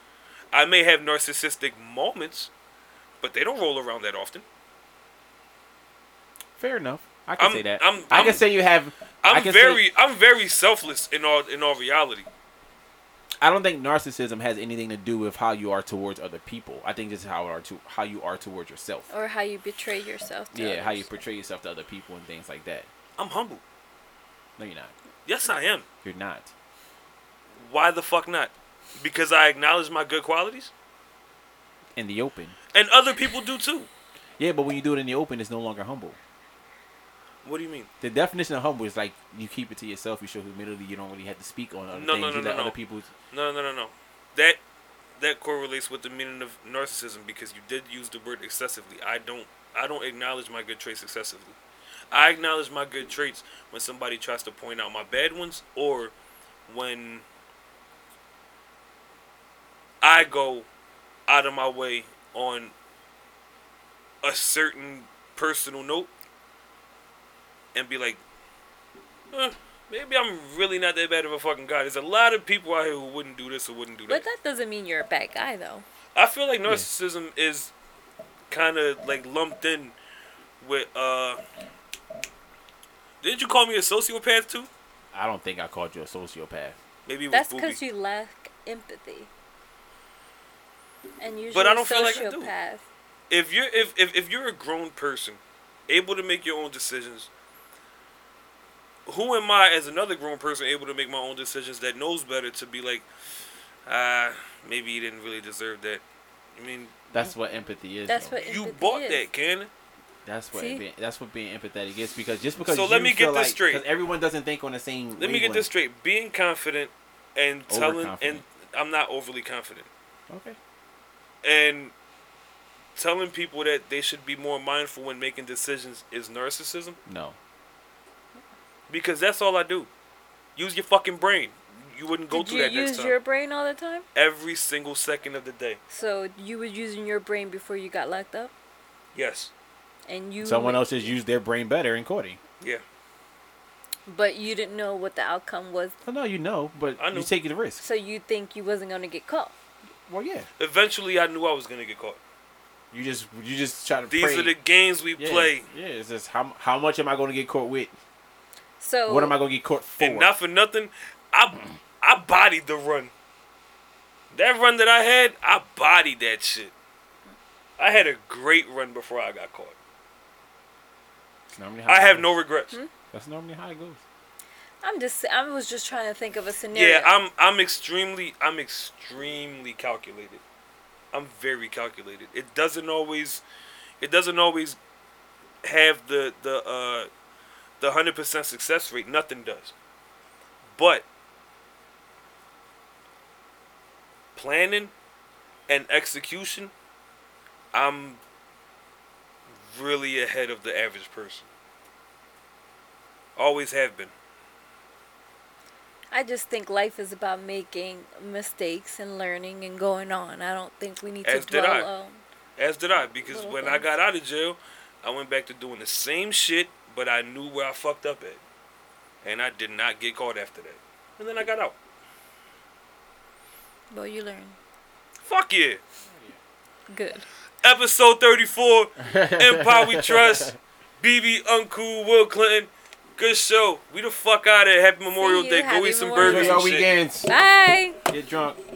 I may have narcissistic moments, but they don't roll around that often. Fair enough. I can I'm- say that. I'm- I I'm- can say you have. I I'm can very. Say, I'm very selfless in all in all reality. I don't think narcissism has anything to do with how you are towards other people. I think this is how are to how you are towards yourself. Or how you betray yourself. To yeah, how you others. portray yourself to other people and things like that. I'm humble. No, you're not. Yes, I am. You're not. Why the fuck not? Because I acknowledge my good qualities, In the open. and other people do too. Yeah, but when you do it in the open, it's no longer humble. What do you mean? The definition of humble is like you keep it to yourself, you show humility, you don't really have to speak on other No, no, things, no, you no, let no. other people. No, no, no, no. That that correlates with the meaning of narcissism because you did use the word excessively. I don't I don't acknowledge my good traits excessively. I acknowledge my good traits when somebody tries to point out my bad ones or when I go out of my way on a certain personal note and be like, eh, maybe I'm really not that bad of a fucking guy. There's a lot of people out here who wouldn't do this or wouldn't do that. But that doesn't mean you're a bad guy, though. I feel like narcissism is kind of like lumped in with. uh Did you call me a sociopath too? I don't think I called you a sociopath. Maybe it was That's booby. because you lack empathy. And usually, I don't sociopath. feel like I do. if you're if, if if you're a grown person, able to make your own decisions. Who am I as another grown person able to make my own decisions that knows better to be like, ah, maybe you didn't really deserve that. I mean, That's what empathy is. That's though. what you empathy bought is. that, Cannon. That's what See? being, that's what being empathetic is because just because So you let me get feel this like- straight. 'cause everyone doesn't think on the same. Let me get this straight. Being confident and telling and Overconfident. I'm not overly confident. Okay. And telling people that they should be more mindful when making decisions is narcissism No, because that's all I do. Use your fucking brain. You wouldn't go Did through you that next use time. your brain all the time? Every single second of the day. So you were using your brain before you got locked up, Yes. and you someone else has used their brain better in courting. Yeah. but you didn't know what the outcome was, Oh no, you know, but I know. you take the risk. so you think you wasn't gonna get caught. Well, yeah, Eventually, I knew I was gonna get caught. you just you just try to. These pray. are the games we yeah. play, Yeah, it's just how how much am I going to get caught with? So What am I going to get caught for? and not for nothing, I I bodied the run. That run that I had, I bodied that shit. I had a great run before I got caught. That's normally how I it have goes. no regrets. That's normally how it goes. I'm just. I was just trying to think of a scenario. Yeah, I'm I'm extremely I'm extremely calculated. I'm very calculated. It doesn't always it doesn't always have the the uh the 100% success rate. Nothing does. But planning and execution I'm really ahead of the average person. Always have been. I just think life is about making mistakes and learning and going on. I don't think we need As to did dwell I. on. As did I, because Little when I things. got out of jail, I went back to doing the same shit, but I knew where I fucked up at. And I did not get caught after that. And then I got out. Well, you learn. Fuck yeah. Good. Episode 34, Empire We Trust, BB Uncool, Will Clinton. Good show. We the fuck out of here. Happy Memorial you. Day. Go Happy eat some Memorial burgers Enjoy and your shit. weekends. Bye. Get drunk.